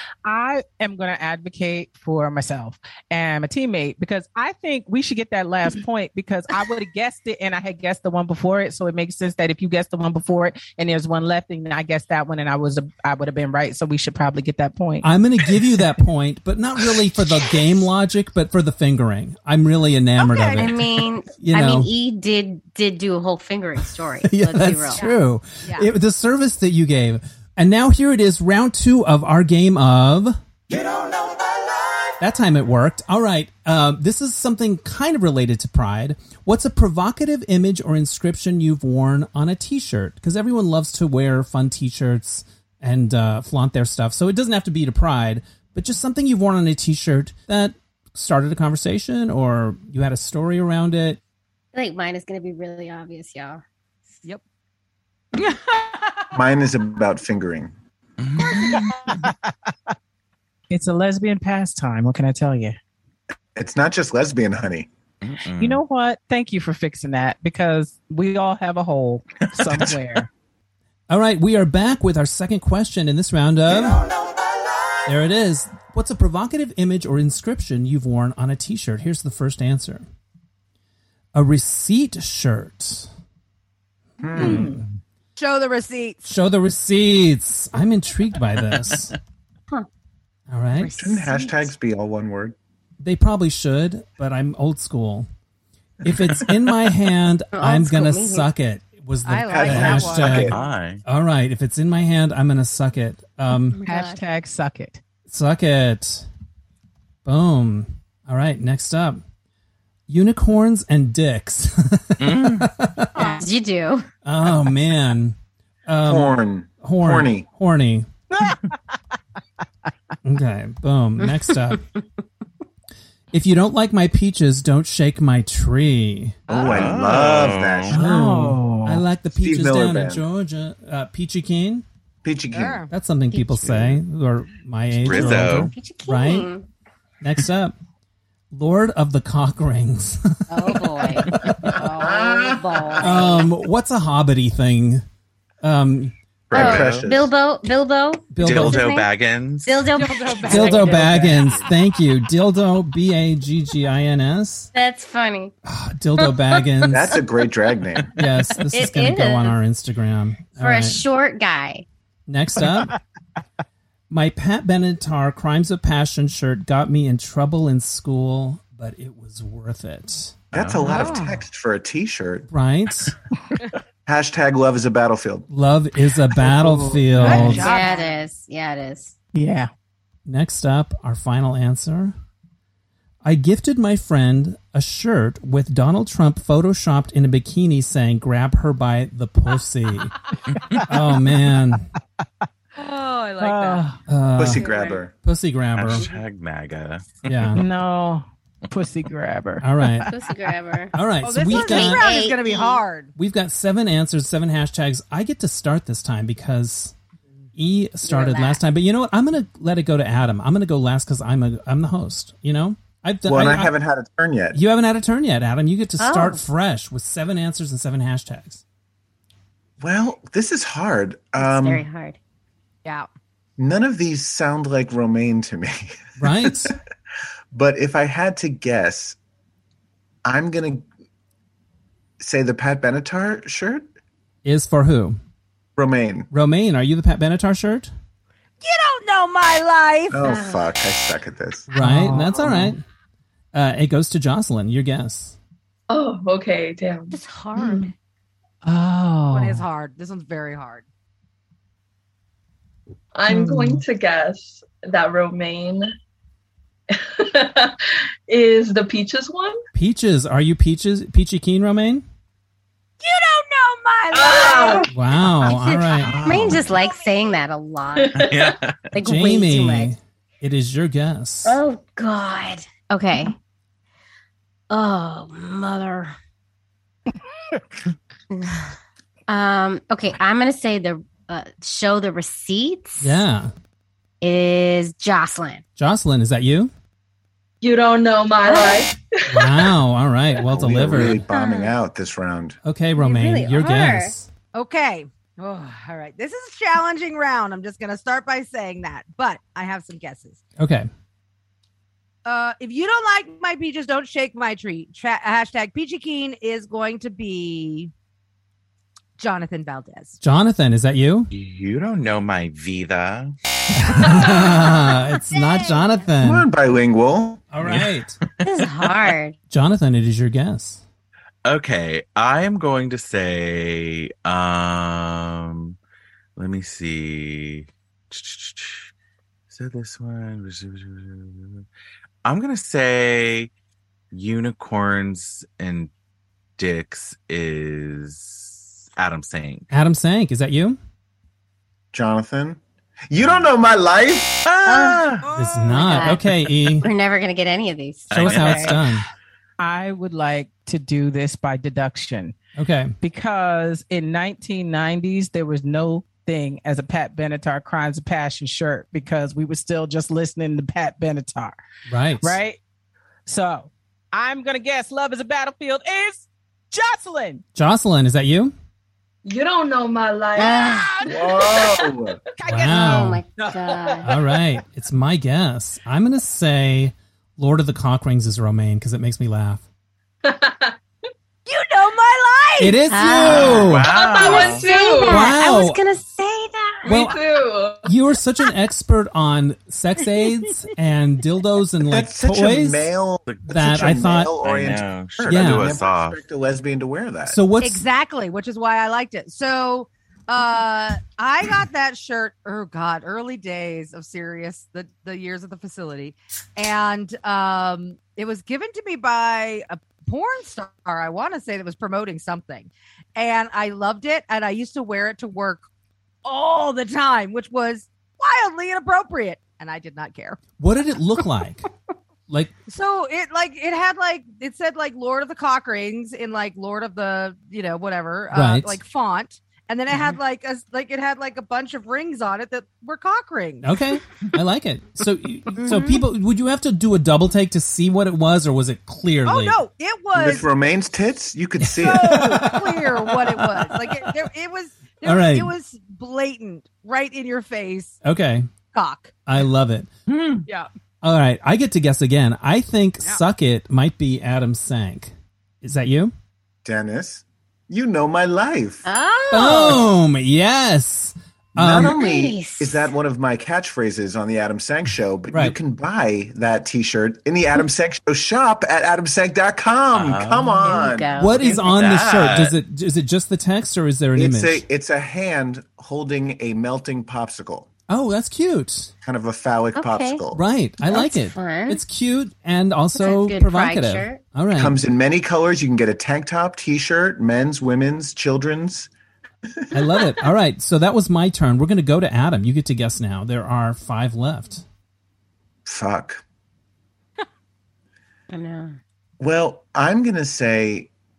I am going to advocate for myself and my teammate because I think we should get that last point because I would have guessed it and I had guessed the one before it. So it makes sense that if you guessed the one before it and there's one left and I guessed that one and I was I would have been right. So we should probably get that point. I'm going to give you that point, but not really for the game logic, but for the fingering. I'm really enamored Okay. of I it. mean, You I know, mean, E did did do a whole fingering story. yeah, let's be real. that's true. Yeah. It- the service that you gave, and now here it is, round two of our game of. That time it worked. All right. Uh, this is something kind of related to pride. What's a provocative image or inscription you've worn on a t shirt? Because everyone loves to wear fun t shirts and uh, flaunt their stuff. So it doesn't have to be to pride, but just something you've worn on a t shirt that started a conversation or you had a story around it. I think mine is going to be really obvious, y'all. Mine is about fingering. it's a lesbian pastime. What can I tell you? It's not just lesbian, honey. Mm-mm. Hmm. You know what? Thank you for fixing that because we all have a hole somewhere. All right. We are back with our second question in this round of. There it is. What's a provocative image or inscription you've worn on a t shirt? Here's the first answer a receipt shirt. Show the receipts. Show the receipts. I'm intrigued by this. Huh. All right. Shouldn't hashtags be all one word? They probably should, but I'm old school. If it's in my hand, Old I'm school, going to me. suck it. Was the, I like the that one. Suck hashtag. it. I. All right. If it's in my hand, I'm going to suck it. Um, Oh my God. Hashtag suck it. Suck it. Boom. All right, next up. Unicorns and dicks. Mm-hmm. What did you do? oh man. Um Porn. horn, horny. Horny. okay, boom. Next up. If you don't like my peaches, don't shake my tree. Oh, I love that. Oh. shit. Oh. I like the Steve peaches Miller down Band. in Georgia. Uh, Peachy Keen. Peachy King. Sure. That's something people Peachy. say, or my age. or Rizzo. older. Peachy King. Right? Next up, Lord of the Cock Rings. Oh boy. Oh boy. um, what's a hobbity thing? Um, Oh, precious. Bilbo. Bilbo. dildo, Dildo. Dildo Baggins. Dildo. dildo Oh, Baggins. Thank you, dildo B A G G I N S. That's funny. Dildo Baggins. That's a great drag name. yes, this is It going to go on is. our Instagram. All For a right. short guy. Next up, my Pat Benatar Crimes of Passion shirt got me in trouble in school, but it was worth it. That's a lot of Oh. text for a T-shirt. Right? Hashtag love is a battlefield. Love is a Good battlefield. job. Yeah, it is. Yeah, it is. Yeah. Next up, our final answer. I gifted my friend a shirt with Donald Trump photoshopped in a bikini saying, grab her by the pussy. oh, man. Oh, I like that. Oh, Uh, pussy. Pussy grabber. grabber. Hashtag MAGA. Yeah. no. Pussy grabber. All right. Pussy grabber. All right. Oh, so this we've one's this got, round is going to be hard. we've got seven answers, seven hashtags. I get to start this time because E started last. last time. But you know what? I'm going to let it go to Adam. I'm going to go last because I'm, a I'm the host, you know? I I've done, Well, and I, I, haven't had a turn yet. You haven't had a turn yet, Adam. You get to start Oh. fresh with seven answers and seven hashtags. Well, this is hard. it's very Um, hard. Yeah. none of these sound like romaine to me. Right? But if I had to guess, I'm gonna say the Pat Benatar shirt. Is for who? Romaine. Romaine, are you the Pat Benatar shirt? You don't know my life. Oh fuck! I suck at this. Oh. Right? That's all right. Uh, it goes to Jocelyn. Your guess. Oh, okay, damn. It's hard. This one Oh. is hard. This one's very hard. I'm Hmm. going to guess that romaine is the peaches one. Peaches, are you Peaches? Peachy Keen Romaine? You don't know my Ah! life. Wow. All right. Hmm. Rain just likes saying that a lot. Oh. Yeah. Like way too much. Jamie, it is your guess. Oh God. Okay. Oh mother. um. Okay. I'm gonna say the uh, show the receipts. Yeah. Is Jocelyn. Jocelyn, is that you? You don't know my life. Wow. All right. Well We are Really delivered. bombing out this round. Okay, Romaine, really your are. guess. Okay. Oh, all right. This is a challenging round. I'm just going to start by saying that, but I have some guesses. Okay. Uh, if you don't like my peaches, don't shake my tree. Tra- hashtag Peachy Keen is going to be Jonathan Valdez. Jonathan, is that you? You don't know my Vida. it's not Jonathan. Come on, bilingual. All right. This is hard. Jonathan, it is your guess. Okay, I am going to say um let me see. So this one I'm going to say unicorns and dicks is Adam saying. Adam Sank, is that you? Jonathan. You don't know my Uh, life. Ah! It's not. Oh God. Okay, E. We're never gonna get any of these. Show us how it's done. I would like to do this by deduction Okay. because in 1990s there was no thing as a Pat Benatar Crimes of Passion shirt because we were still just listening to Pat Benatar, Right. right? So I'm gonna guess Love is a Battlefield is Jocelyn. Jocelyn, is that you? You don't know my life. Ah. Whoa. I Wow. Oh my No. God. All right. It's my guess. I'm going to say Lord of the Cock Rings is Romaine because it makes me laugh. You know my life. It is Ah. you. I was Say too. that. I was Wow. gonna say that. Well, Me too. You are such an expert on sex aids and dildos and like That's such toys. a male. that such a I thought- male-oriented I know. shirt. Yeah. I Who I never saw. expect a lesbian to wear that. So what's exactly, which is why I liked it. So uh I got that shirt, oh god, early days of Sirius, the the years of the facility. And um it was given to me by a porn star, I want to say that was promoting something. And I loved it and I used to wear it to work all the time, which was wildly inappropriate and I did not care. what did it look like? like So it like it had like it said like Lord of the Cock Rings in like Lord of the you know whatever uh, Right. Mm-hmm. like font, and then it had like a like it had like a bunch of rings on it that were cock rings. okay, I like it. So you- Mm-hmm. so people would you have to do a double take to see what it was or was it Oh clearly? no, it with was Romaine's tits, you could see so it. clear what it was. Like it, there, it was. There, All right. It was blatant, right in your face, Okay. cock. I love it. Hmm. Yeah. All right, I get to guess again. I think Yeah. Suck It might be Adam Sank. Is that you? Dennis, you know my life. Oh. Boom! Yes. Not Um, only nice. is that one of my catchphrases on the Adam Sank Show, but you Right. can buy that T-shirt in the Adam Sank Show shop at adamsank.com. Oh. Come There you on, go. what is Look at on the shirt? that. Does it is it just the text or is there an it's image? a it's a hand holding a melting popsicle, oh, that's cute. kind of a phallic Okay. popsicle. Right, I like That's it. fun. It's cute and That's also a good pride provocative. shirt. All right, Comes in many colors. You can get a tank top, T-shirt, men's, women's, children's. I love it. All right, so that was my turn. We're going to go to Adam. You get to guess now. There are five left. Fuck. I know. Well, I'm gonna say